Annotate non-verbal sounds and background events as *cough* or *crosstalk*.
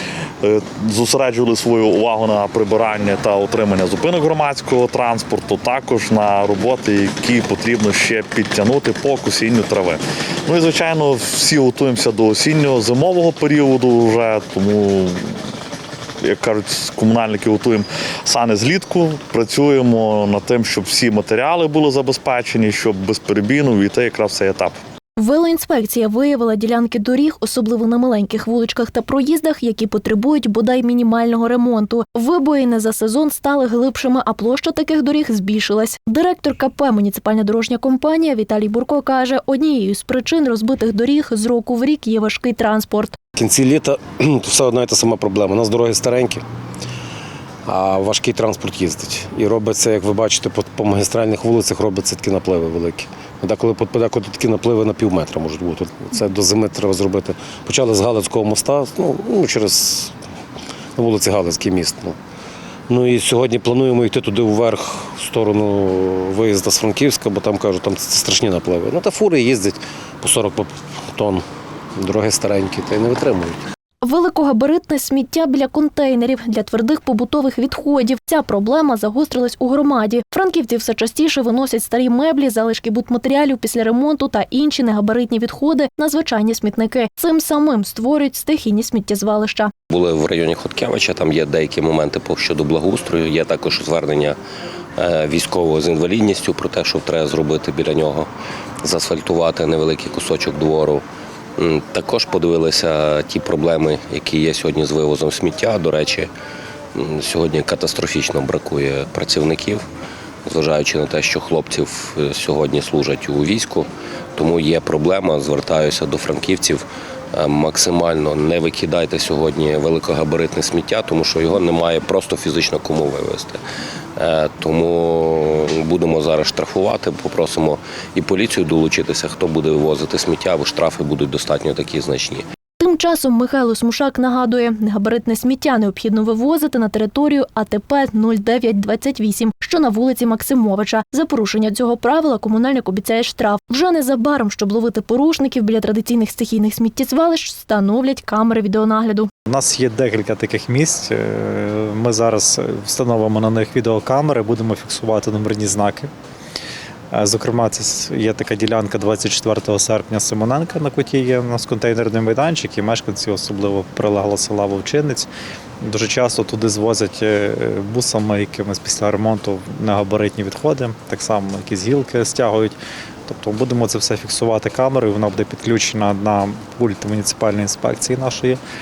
Е, Зосереджували свою увагу на прибирання та утримання зупинок громадського транспорту, також на роботи, які потрібно ще підтягнути по косінню трави. Ну і звичайно, всі готуємося до осіннього зимового періоду вже, тому як кажуть, комунальники готуємо сани злітку, працюємо над тим, щоб всі матеріали були забезпечені, щоб безперебійно війти якраз цей етап. Велоінспекція виявила ділянки доріг, особливо на маленьких вуличках та проїздах, які потребують бодай мінімального ремонту. Вибоїни за сезон стали глибшими, а площа таких доріг збільшилась. Директор КП «Муніципальна дорожня компанія Віталій Бурко каже, однією з причин розбитих доріг з року в рік є важкий транспорт. В кінці літа *clears throat* все одна і та сама проблема. У нас дороги старенькі, а важкий транспорт їздить. І робиться, як ви бачите, по, магістральних вулицях робляться такі напливи великі. Деколи подекуди такі напливи на пів метра можуть бути. Це до зими треба зробити. Почали з Галицького моста, ну, ну через на вулиці Галицький міст. Ну. Ну і сьогодні плануємо йти туди вверх, в сторону виїзду з Франківська, бо там кажуть, там страшні напливи. Ну та фури їздять по 40 тонн. Дороги старенькі, та й не витримують. Великогабаритне сміття біля контейнерів для твердих побутових відходів. Ця проблема загострилась у громаді. Франківці все частіше виносять старі меблі, залишки будматеріалів після ремонту та інші негабаритні відходи на звичайні смітники. Цим самим створюють стихійні сміттєзвалища. Були в районі Хоткевича, там є деякі моменти щодо благоустрою. Є також звернення е, військового з інвалідністю про те, що треба зробити біля нього, заасфальтувати невеликий кусочок двору. Також подивилися ті проблеми, які є сьогодні з вивозом сміття. До речі, сьогодні катастрофічно бракує працівників, зважаючи на те, що хлопців е, сьогодні служать у війську. Тому є проблема. Звертаюся до франківців. Е, Максимально не викидайте сьогодні великогабаритне сміття, тому що його немає просто фізично кому вивезти. Е, Тому будемо зараз штрафувати. Попросимо і поліцію долучитися, хто буде вивозити сміття, бо штрафи будуть достатньо такі значні. Тим часом Михайло Смушак нагадує, негабаритне сміття необхідно вивозити на територію АТП 0928, що на вулиці Максимовича. За порушення цього правила комунальник обіцяє штраф. Вже незабаром, щоб ловити порушників біля традиційних стихійних сміттєзвалищ, встановлять камери відеонагляду. У нас є декілька таких місць. Е, Ми зараз встановимо на них відеокамери, будемо фіксувати номерні знаки. Е, Зокрема, це є така ділянка 24 серпня Симоненка, на коті є у нас контейнерний майданчик, і мешканці, особливо прилеглого села Вовчинець, дуже часто туди звозять е, бусами якимись після ремонту негабаритні відходи, так само якісь гілки стягують. Тобто будемо це все фіксувати камерою, вона буде підключена на пульт муніципальної інспекції нашої.